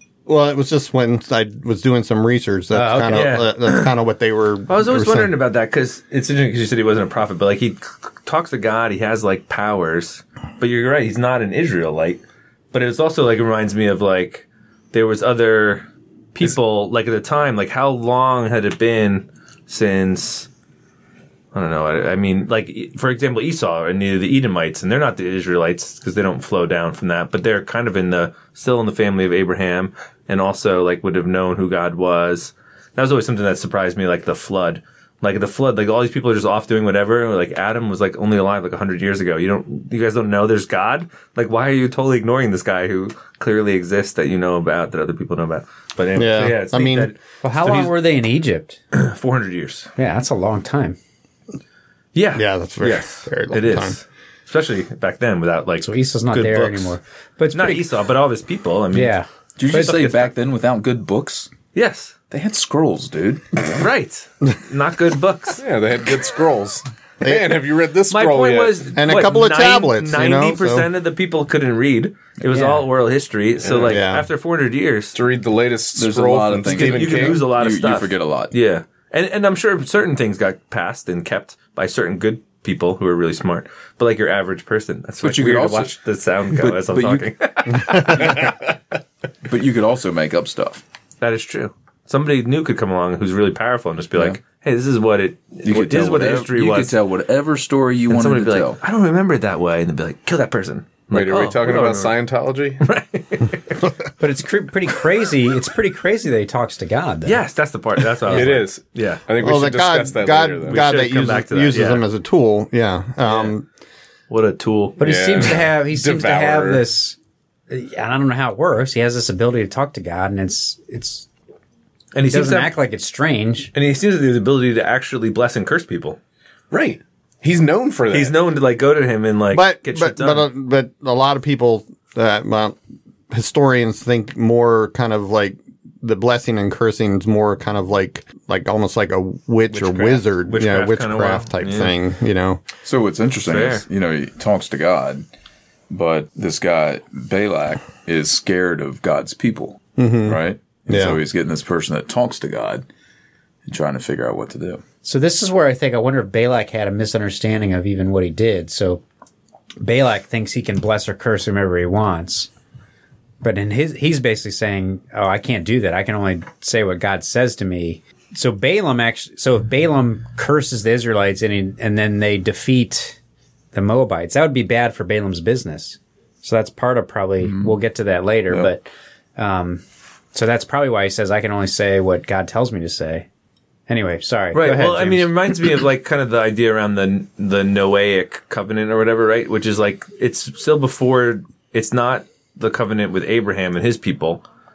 Well, it was just when I was doing some research. That's Oh, okay. kind of, Yeah. that's kind of what they were. I was always were saying. wondering about that because it's interesting because you said he wasn't a prophet, but like he c- c- talks to God, he has like powers. But you're right, he's not an Israelite. But it was also like it reminds me of like there was other people like at the time, like how long had it been since I don't know. I, I mean, like e- for example, Esau and the, the Edomites, and they're not the Israelites because they don't flow down from that, but they're kind of in the still in the family of Abraham, and also like would have known who God was. That was always something that surprised me, like the flood. Like the flood, like all these people are just off doing whatever. Like Adam was like only alive like hundred years ago. You don't, you guys don't know there's God. Like why are you totally ignoring this guy who clearly exists that you know about that other people know about? But anyway, Yeah. so yeah, it's I neat mean- that Well, how So long he's- were they in Egypt? 400 years. Yeah, that's a long time. Yeah, Yeah, that's very- yes, very long it is. time. Especially back then, without like So Esau's not good there books. anymore. But it's Not pretty, Esau, but all of his people. I mean, yeah. Did you just say back then without good books? yes, They had scrolls, dude. right. not good books. Yeah, they had good scrolls. Man, have you read this My scroll point yet? was, And a couple of tablets, you Ninety know, percent of the people couldn't read. It was all oral history. So like Yeah. after 400 years, to read the latest There's a scroll lot of from things. Stephen you King. can lose a lot of you, stuff. you forget a lot. Yeah, and and I'm sure certain things got passed and kept by certain good people who are really smart. But like your average person, that's But like you could weird also- to watch the sound go but- as I'm but you- talking. But you could also make up stuff. That is true. Somebody new could come along who's really powerful and just be like, "Hey, this is what it You what- could this tell is what the whatever- history you was." could tell whatever story you and wanted somebody to would be tell. like, "I don't remember it that way," and they'd be like, "Kill that person." I'm Wait, like, are we "Oh, talking don't about remember." Scientology? But it's cr- pretty crazy. it's pretty crazy that he talks to God. Then. Yes, that's the part. That's what I was it like. is. Yeah. I think we Well, should that God, discuss that God, later. Though. God should that come uses, back to that, uses yeah. them as a tool. Yeah. Um, What a tool. But he Yeah. seems to have he seems to have Devourer. this. And I don't know how it works. He has this ability to talk to God, and it's it's and he he seems doesn't to act have, like it's strange. and he seems to have the ability to actually bless and curse people. Right. He's known for that. He's known to like go to him and like but get shit but done. but, uh, but a lot of people that well, historians think more kind of like the blessing and cursing is more kind of like like almost like a witch or wizard, yeah, Witchcraft kinda witchcraft wild. type Yeah. thing. You know, So what's interesting Fair. is, you know, he talks to God, but this guy Balak is scared of God's people, Mm-hmm. right? And Yeah. So he's getting this person that talks to God and trying to figure out what to do. So this is where I think I wonder if Balak had a misunderstanding of even what he did. So Balak thinks he can bless or curse whomever he wants. But in his he's basically saying, "Oh, I can't do that. I can only say what God says to me." So Balaam actually so if Balaam curses the Israelites and he, and then they defeat the Moabites, that would be bad for Balaam's business. So that's part of probably Mm-hmm. we'll get to that later, but um so that's probably why he says I can only say what God tells me to say. Anyway, sorry. Right. Go ahead, well, I James. mean, it reminds me of like kind of the idea around the the Noahic covenant or whatever, right? Which is like it's still before it's not the covenant with Abraham and his people,